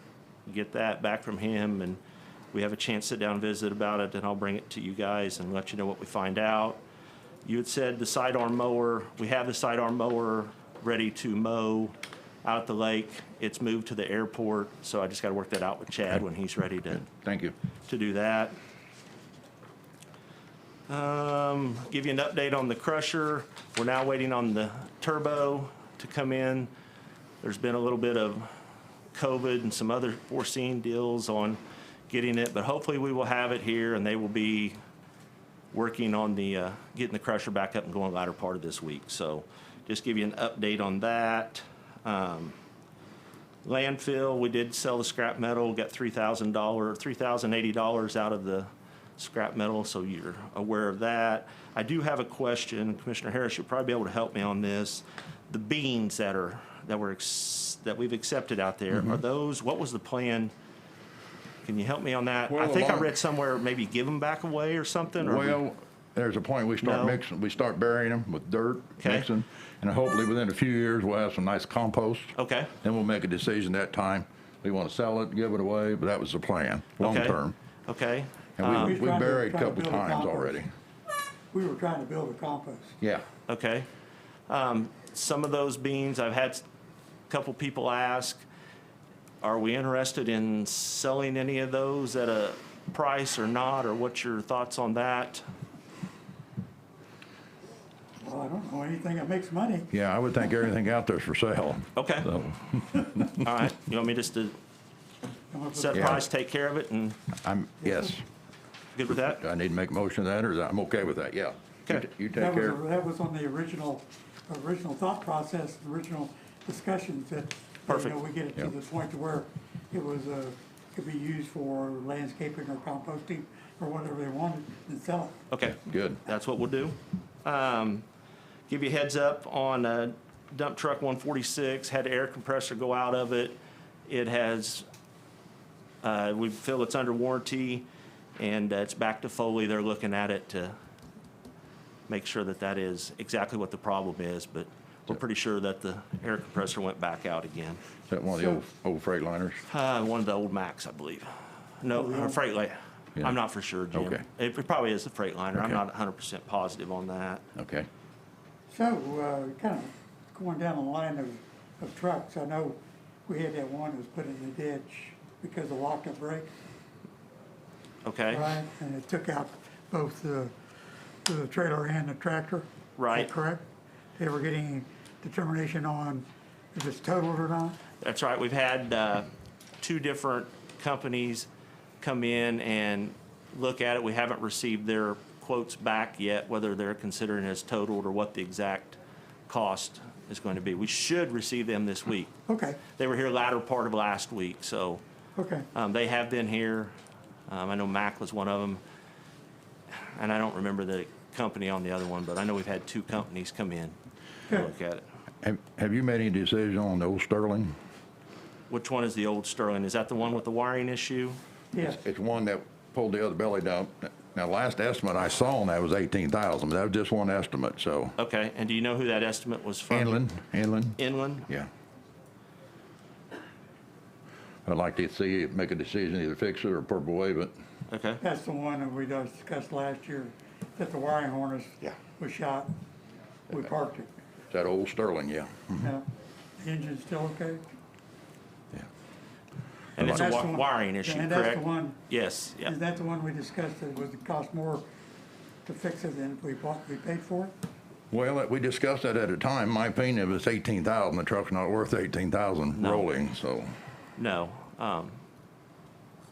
we get that back from him and we have a chance sit down and visit about it, then I'll bring it to you guys and let you know what we find out. You had said the sidearm mower, we have the sidearm mower ready to mow out at the lake. It's moved to the airport, so I just gotta work that out with Chad when he's ready to, Thank you. to do that. Um, give you an update on the crusher. We're now waiting on the turbo to come in. There's been a little bit of COVID and some other foreseen deals on getting it, but hopefully we will have it here and they will be working on the, uh, getting the crusher back up and going latter part of this week. So just give you an update on that. Um, landfill, we did sell the scrap metal, got three thousand dollar, three thousand eighty dollars out of the scrap metal, so you're aware of that. I do have a question, Commissioner Harris, you'll probably be able to help me on this. The beans that are, that were, ex- that we've accepted out there, Mm-hmm. are those, what was the plan? Can you help me on that? I Well, think I along- read somewhere maybe give them back away or something, or we- Well, there's a point we No. start mixing, we start burying them with dirt, Okay. mixing, and hopefully within a few years, we'll have some nice compost. Okay. Then we'll make a decision that time. We want to sell it, give it away, but that was the plan, long Okay. Um, term. Okay, And we, He's we trying to- buried a trying to couple build a times compost. already. We were trying to build a compost. Yeah. okay. Um, Some of those beans, I've had a couple people ask, are we interested in selling any of those at a price or not, or what's your thoughts on that? Well, I don't know anything that makes money. Yeah, I would think everything out there's for sale. Okay, all So, right, you want me just to Come up with- set a Yeah. price, take care of it, and I'm, yes, good with that? Do I need to make a motion to that, or is that, I'm okay with that, yeah. You Okay. t- You take That was, care. a- that was on the original, original thought process, the original discussions that, you Perfect. know, we get it Yeah. to the point to where it was, uh, could be used for landscaping or composting or whatever they wanted and sell it. Okay. Good. That's what we'll do. Um, give you a heads up on uh, dump truck 146, had air compressor go out of it. It has, uh, we feel it's under warranty and uh, it's back to Foley. They're looking at it to make sure that that is exactly what the problem is, but we're pretty sure that the air compressor went back out again. Is that one of the So- old, old Freightliners? Uh, one of the old Macs, I believe. No, Oh, yeah. uh, Freightliner. Yeah. I'm not for sure, Jim. Okay. It it probably is the Freightliner. I'm Okay. not 100% positive on that. Okay. So, uh, kind of going down the line of, of trucks, I know we had that one that was put in the ditch because of lock and brake. Okay? Right, and it took out both the, the trailer and the tractor. Is that Right. Correct? They were getting determination on if it's totaled or not? That's right. We've had uh, two different companies come in and look at it. We haven't received their quotes back yet, whether they're considering it as totaled or what the exact cost is going to be. We should receive them this week. Okay, They were here latter part of last week, so okay. Um, they have been here. Um, I know Mac was one of them. And I don't remember the company on the other one, but I know we've had two companies come in to Okay. look at it. Have, have you made any decision on the old Sterling? Which one is the old Sterling? Is that the one with the wiring issue? Yes, It's one that pulled the other belly down. Now, last estimate I saw on that was eighteen thousand, but that was just one estimate, so. Okay, and do you know who that estimate was from? Inland, inland, Inland? yeah. I'd like to see, make a decision, either fix it or purple wave it. Okay, that's the one that we discussed last year, that the wiring harness Yeah. was shot. We parked it. Is that old Sterling, yeah? Mm-hmm. Now, the engine's still okay? Yeah. and it's a That's wa- the one- wiring issue, And correct? that's the one, Yes, yeah. is that the one we discussed that would cost more to fix it than if we bought, we paid for it? Well, we discussed that at a time. My opinion, if it's eighteen thousand, the truck's not worth eighteen thousand No. rolling, so. No. Um,